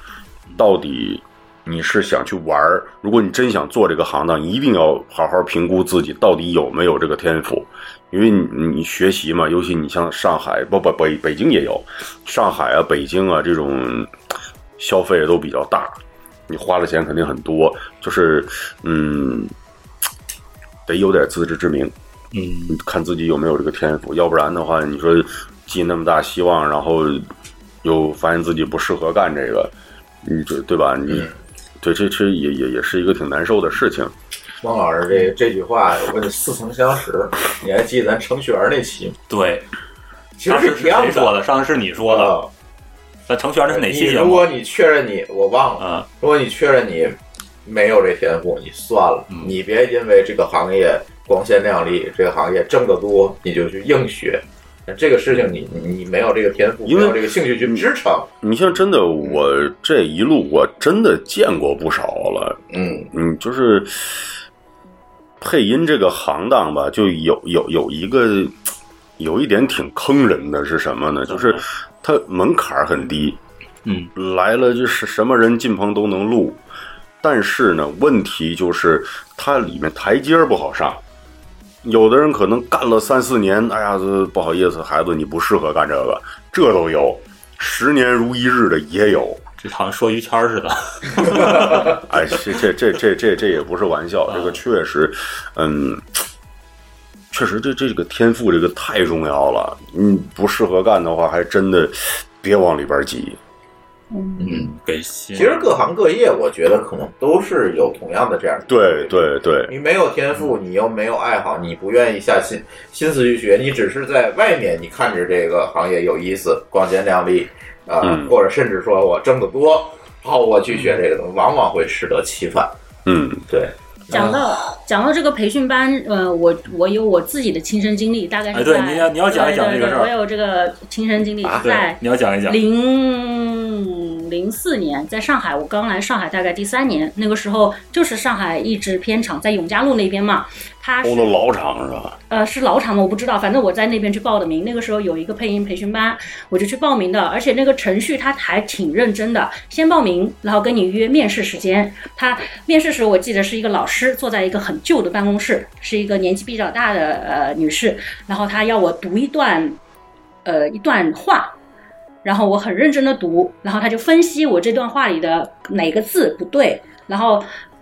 到底你是想去玩儿。如果你真想做这个行当，一定要好好评估自己到底有没有这个天赋，因为你你学习嘛，尤其你像上海，不不北北京也有，上海啊、北京啊这种消费都比较大，你花的钱肯定很多，就是嗯，得有点自知之明，嗯，看自己有没有这个天赋，要不然的话，你说寄那么大希望，然后又发现自己不适合干这个，你这对吧？你、对这这也也也是一个挺难受的事情。孟老师这这句话，我得似曾相识。你还记得咱程序员那期吗？对，其上实次是是一样谁说的？上次是你说的，啊咱程序员那是哪期你节如目？果你确认你，我忘了。嗯，如果你确认你没有这天赋，你算了，嗯你别因为这个行业光鲜亮丽，这个行业挣得多，你就去硬学。这个事情你你你没有这个天赋，因没为有这个兴趣去支撑，你像真的，我这一路我真的见过不少了，嗯，嗯，就是配音这个行当吧，就有有有一个有一点挺坑人的是什么呢？就是它门槛儿很低，嗯，来了就是什么人进棚都能录，但是呢，问题就是它里面台阶儿不好上。有的人可能干了三四年，哎呀，这不好意思，孩子，你不适合干这个，这都有，十年如一日的也有，这好像说于谦儿似的，哎，这这这这这这也不是玩笑，这个确实，嗯，确实这这个天赋这个太重要了，你不适合干的话，还真的别往里边挤。嗯嗯，给其其实各行各业，我觉得可能都是有同样的这样的对对对，你没有天赋，你又没有爱好，你不愿意下心心思去学，你只是在外面，你看着这个行业有意思、光鲜亮丽，啊、嗯或者甚至说我挣得多，好我去学这个东西，往往会适得其反。嗯对，讲到讲到这个培训班，呃，我我有我自己的亲身经历，大概是哎对在你要你要讲一对讲对这个事儿对我有这个亲身经历啊是对在，你要讲一讲，零零四年在上海，我刚来上海大概第三年，那个时候就是上海译制片厂在永嘉路那边嘛，它是欧了老厂是吧？呃，是老厂吗？我不知道，反正我在那边去报的名。那个时候有一个配音培训班，我就去报名的。而且那个程序他还挺认真的，先报名，然后跟你约面试时间。他面试时我记得是一个老师坐在一个很旧的办公室，是一个年纪比较大的呃女士，然后她要我读一段呃一段话，然后我很认真的读，然后他就分析我这段话里的哪个字不对，然后